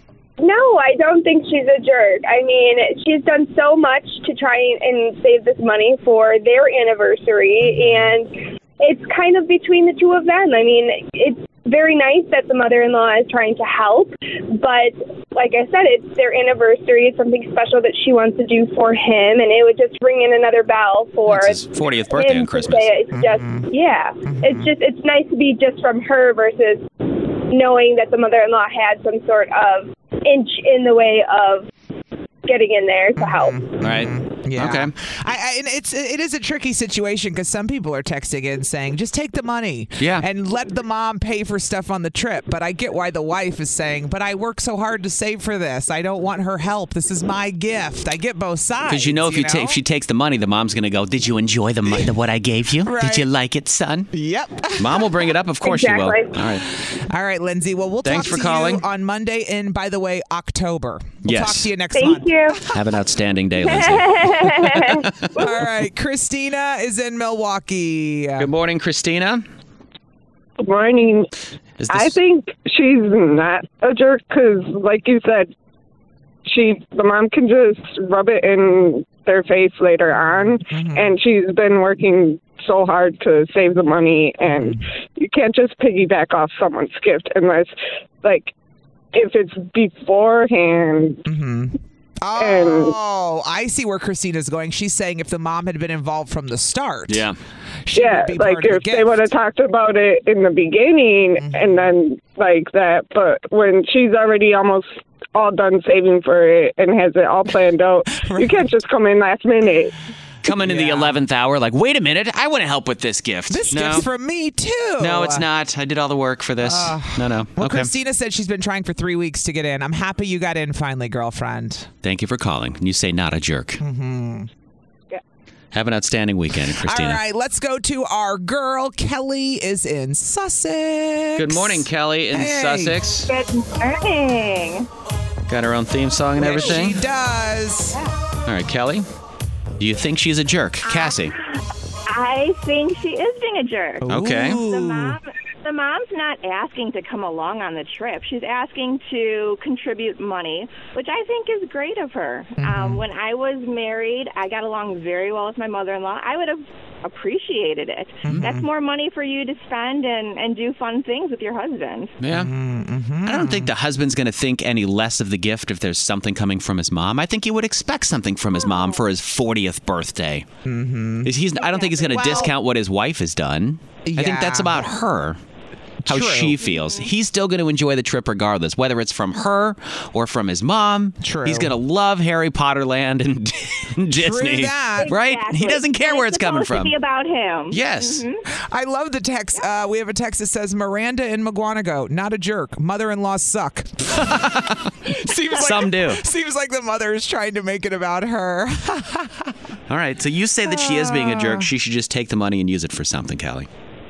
no, I don't think she's a jerk. I mean, she's done so much to try and save this money for their anniversary, and it's kind of between the two of them. I mean, it's very nice that the mother in law is trying to help, but like I said, it's their anniversary. It's something special that she wants to do for him, and it would just ring in another bell for It's his 40th birthday him on to Christmas. say It's just Mm-hmm. yeah. It's just it's nice to be just from her versus knowing that the mother-in-law had some sort of inch in the way of getting in there to help. Mm-hmm. All right. Mm-hmm. Yeah. Okay. I, I, and it's it is a tricky situation because some people are texting in saying just take the money. Yeah. And let the mom pay for stuff on the trip. But I get why the wife is saying, but I work so hard to save for this. I don't want her help. This is my gift. I get both sides. Because you know, if you, ta- if she takes the money, the mom's gonna go. Did you enjoy the money, what I gave you? Did you like it, son? Yep. Mom will bring it up. Of course she will. Exactly. All right. All right, Lindsay. Well, we'll Thanks talk for to calling. you on Monday. And by the way, October. We'll Yes. talk to you next Thank month. you. Have an outstanding day, Lindsay. All right, Christina is in Milwaukee. Good morning, Christina. Good morning. Is this- I think she's not a jerk because, like you said, she the mom can just rub it in their face later on, Mm-hmm. and she's been working so hard to save the money, and Mm-hmm. you can't just piggyback off someone's gift unless, like, if it's beforehand. Oh, I see where Christina's going. She's saying if the mom had been involved from the start. Yeah. yeah, be like part of the Mm-hmm. if they would have talked about it in the beginning and then like that, but when she's already almost all done saving for it and has it all planned out, you can't just come in last minute. Coming in the eleventh hour, like, wait a minute, I want to help with this gift. This no, gift's from me too. no, it's not. I did all the work for this. Ugh. no, no. Well, okay. Christina said she's been trying for three weeks to get in. I'm happy you got in finally, girlfriend. Thank you for calling. You say not a jerk. hmm Have an outstanding weekend, Christina. All right, let's go to our girl. Kelly is in Sussex. Good morning, Kelly in Hey. Sussex. Good morning. Got her own theme song and Yes, everything. She does. All right, Kelly. Do you think she's a jerk, Cassie? Uh, I think she is being a jerk. Okay. Ooh. The mom the mom's not asking to come along on the trip. She's asking to contribute money, which I think is great of her. Um, when I was married, I got along very well with my mother in law. I would have appreciated it. That's more money for you to spend and, and do fun things with your husband. Yeah. I don't think the husband's going to think any less of the gift if there's something coming from his mom. I think he would expect something from his mom for his 40th birthday. Mm-hmm. He's, I don't think he's going to Well- discount what his wife has done. I think that's Yeah. about her. How True. she feels. He's still going to enjoy the trip regardless, whether it's from her or from his mom. True. He's going to love Harry Potter land and, Disney. that. Right? He Exactly. doesn't care And where it's it's coming supposed to from. be About him. Yes. I love the text. Uh, we have a text that says Miranda in McGuanago, not a jerk. Mother in law suck. seems like, Some do. Seems like the mother is trying to make it about her. All right. So you say that she is being a Ah. jerk. She should just take the money and use it for something, Kelly.